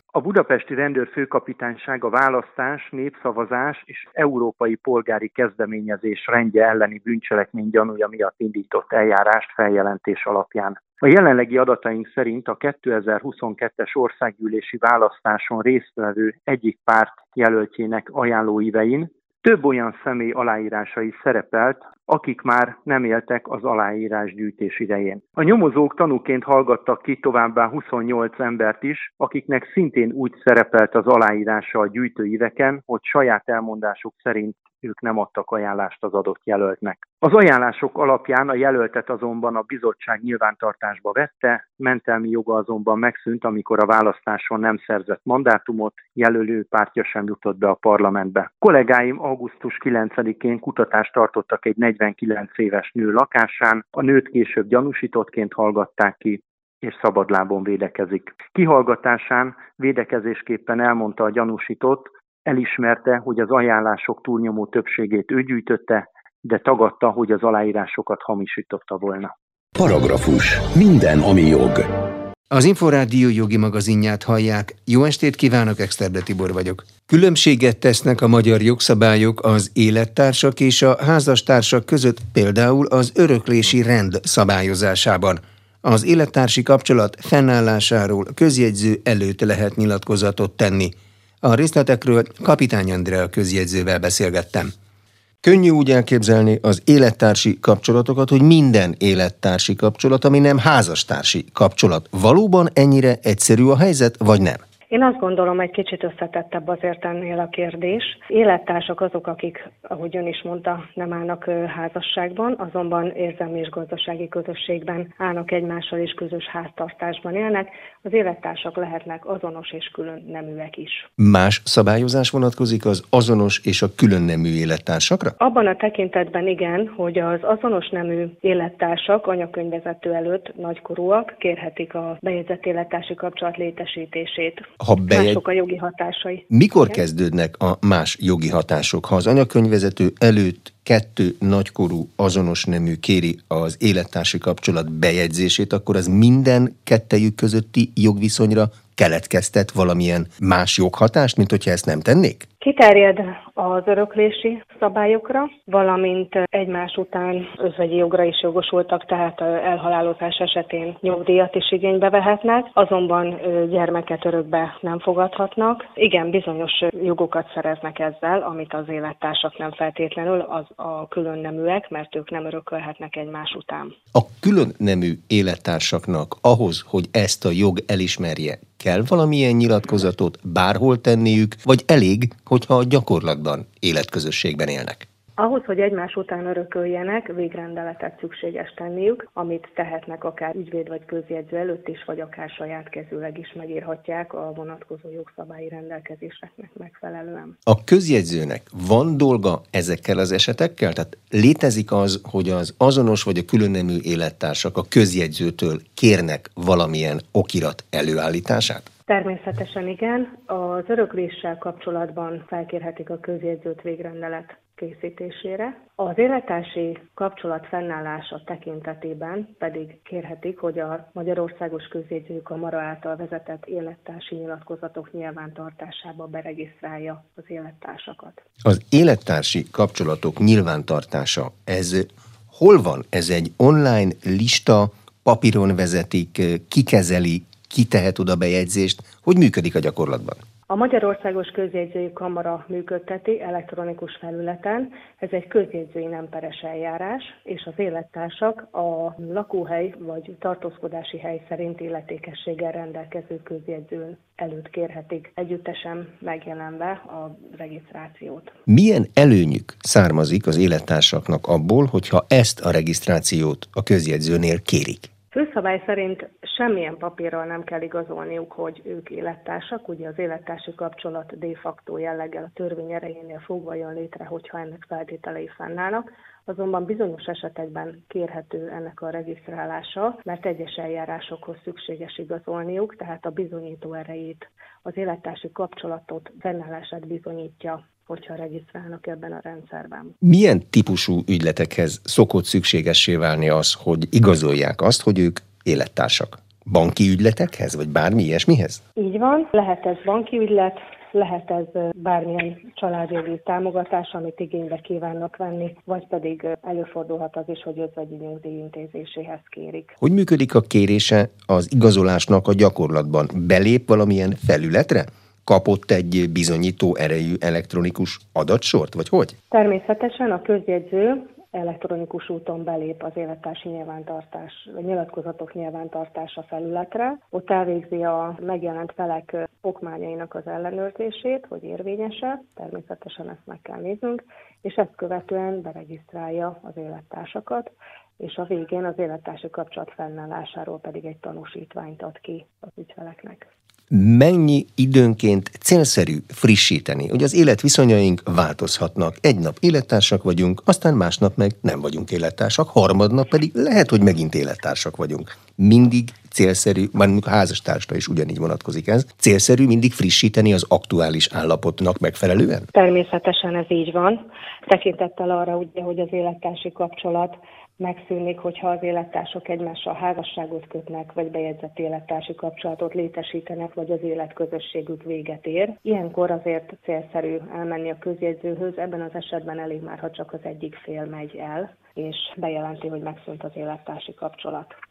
A budapesti rendőrfőkapitányság a választás, népszavazás és európai polgári kezdeményezés rendje elleni bűncselekmény gyanúja miatt indított eljárást feljelentés alapján. A jelenlegi adataink szerint a 2022-es országgyűlési választáson résztvevő egyik párt jelöltjének ajánlóivein több olyan személy aláírásai szerepelt, akik már nem éltek az aláírás gyűjtés idején. A nyomozók tanúként hallgattak ki továbbá 28 embert is, akiknek szintén úgy szerepelt az aláírása a gyűjtőíveken, hogy saját elmondásuk szerint ők nem adtak ajánlást az adott jelöltnek. Az ajánlások alapján a jelöltet azonban a bizottság nyilvántartásba vette, mentelmi joga azonban megszűnt, amikor a választáson nem szerzett mandátumot, jelölő pártja sem jutott be a parlamentbe. Kollégáim augusztus 9-én kutatást tartottak egy 49 éves nő lakásán, a nőt később gyanúsítottként hallgatták ki, és szabadlábon védekezik. Kihallgatásán védekezésképpen elmondta a gyanúsított, elismerte, hogy az ajánlások túlnyomó többségét ő gyűjtötte, de tagadta, hogy az aláírásokat hamisította volna. Paragrafus. Minden, ami jog. Az Inforádió jogi magazinját hallják. Jó estét kívánok, Exterde Tibor vagyok. Különbséget tesznek a magyar jogszabályok az élettársak és a házastársak között például az öröklési rend szabályozásában. Az élettársi kapcsolat fennállásáról közjegyző előtt lehet nyilatkozatot tenni. A részletekről Kapitány Andrea közjegyzővel beszélgettem. Könnyű úgy elképzelni az élettársi kapcsolatokat, hogy minden élettársi kapcsolat, ami nem házastársi kapcsolat. Valóban ennyire egyszerű a helyzet, vagy nem? Én azt gondolom, egy kicsit összetettebb azért ennél a kérdés. Élettársak azok, akik, ahogy ön is mondta, nem állnak házasságban, azonban érzelmi és gazdasági közösségben állnak egymással és közös háztartásban élnek. Az élettársak lehetnek azonos és külön neműek is. Más szabályozás vonatkozik az azonos és a külön nemű élettársakra? Abban a tekintetben igen, hogy az azonos nemű élettársak anyakönyvezető előtt nagykorúak kérhetik a bejegyzett élettársi kapcsolat létesítését ha bejegy... Mások a jogi hatásai. Mikor Igen? kezdődnek a más jogi hatások? Ha az anyakönyvezető előtt kettő nagykorú azonos nemű kéri az élettársi kapcsolat bejegyzését, akkor az minden kettejük közötti jogviszonyra keletkeztet valamilyen más joghatást, mint hogyha ezt nem tennék? Kiterjed az öröklési szabályokra, valamint egymás után özvegyi jogra is jogosultak, tehát elhalálozás esetén nyugdíjat is igénybe vehetnek, azonban gyermeket örökbe nem fogadhatnak. Igen, bizonyos jogokat szereznek ezzel, amit az élettársak nem feltétlenül, az a külön neműek, mert ők nem örökölhetnek egymás után. A külön nemű élettársaknak ahhoz, hogy ezt a jog elismerje, kell valamilyen nyilatkozatot bárhol tenniük, vagy elég, hogyha a gyakorlatban életközösségben élnek? Ahhoz, hogy egymás után örököljenek, végrendeletet szükséges tenniük, amit tehetnek akár ügyvéd vagy közjegyző előtt is, vagy akár saját kezűleg is megírhatják a vonatkozó jogszabályi rendelkezéseknek megfelelően. A közjegyzőnek van dolga ezekkel az esetekkel? Tehát létezik az, hogy az azonos vagy a különnemű élettársak a közjegyzőtől kérnek valamilyen okirat előállítását? Természetesen igen. Az örökléssel kapcsolatban felkérhetik a közjegyzőt végrendelet készítésére. Az élettársi kapcsolat fennállása tekintetében pedig kérhetik, hogy a Magyarországos Közjegyzőkamara által vezetett élettársi nyilatkozatok nyilvántartásába beregisztrálja az élettársakat. Az élettársi kapcsolatok nyilvántartása, ez hol van? Ez egy online lista, papíron vezetik, kikezeli, kitehet oda bejegyzést, hogy működik a gyakorlatban? A Magyarországos Közjegyzői Kamara működteti elektronikus felületen. Ez egy közjegyzői nem peres eljárás, és az élettársak a lakóhely vagy tartózkodási hely szerint illetékességgel rendelkező közjegyző előtt kérhetik együttesen megjelenve a regisztrációt. Milyen előnyük származik az élettársaknak abból, hogyha ezt a regisztrációt a közjegyzőnél kérik? Főszabály szerint semmilyen papírral nem kell igazolniuk, hogy ők élettársak. Ugye az élettársi kapcsolat de facto jelleggel a törvény erejénél fogva jön létre, hogyha ennek feltételei fennállnak. Azonban bizonyos esetekben kérhető ennek a regisztrálása, mert egyes eljárásokhoz szükséges igazolniuk, tehát a bizonyító erejét, az élettársi kapcsolatot, fennállását bizonyítja hogyha regisztrálnak ebben a rendszerben. Milyen típusú ügyletekhez szokott szükségessé válni az, hogy igazolják azt, hogy ők élettársak? Banki ügyletekhez, vagy bármi ilyesmihez? Így van, lehet ez banki ügylet, lehet ez bármilyen családjogi támogatás, amit igénybe kívánnak venni, vagy pedig előfordulhat az is, hogy özvegyi nyugdíj intézéséhez kérik. Hogy működik a kérése az igazolásnak a gyakorlatban? Belép valamilyen felületre? kapott egy bizonyító erejű elektronikus adatsort, vagy hogy? Természetesen a közjegyző elektronikus úton belép az élettársi nyilvántartás, vagy nyilatkozatok nyilvántartása felületre. Ott elvégzi a megjelent felek okmányainak az ellenőrzését, hogy érvényese, természetesen ezt meg kell néznünk, és ezt követően beregisztrálja az élettársakat, és a végén az élettársi kapcsolat fennállásáról pedig egy tanúsítványt ad ki az ügyfeleknek mennyi időnként célszerű frissíteni, hogy az életviszonyaink változhatnak. Egy nap élettársak vagyunk, aztán másnap meg nem vagyunk élettársak, harmadnap pedig lehet, hogy megint élettársak vagyunk. Mindig célszerű, már a házastársra is ugyanígy vonatkozik ez, célszerű mindig frissíteni az aktuális állapotnak megfelelően? Természetesen ez így van. Tekintettel arra, ugye, hogy az élettársi kapcsolat megszűnik, hogyha az élettársak egymással házasságot kötnek, vagy bejegyzett élettársi kapcsolatot létesítenek, vagy az életközösségük véget ér. Ilyenkor azért célszerű elmenni a közjegyzőhöz, ebben az esetben elég már, ha csak az egyik fél megy el, és bejelenti, hogy megszűnt az élettársi kapcsolat.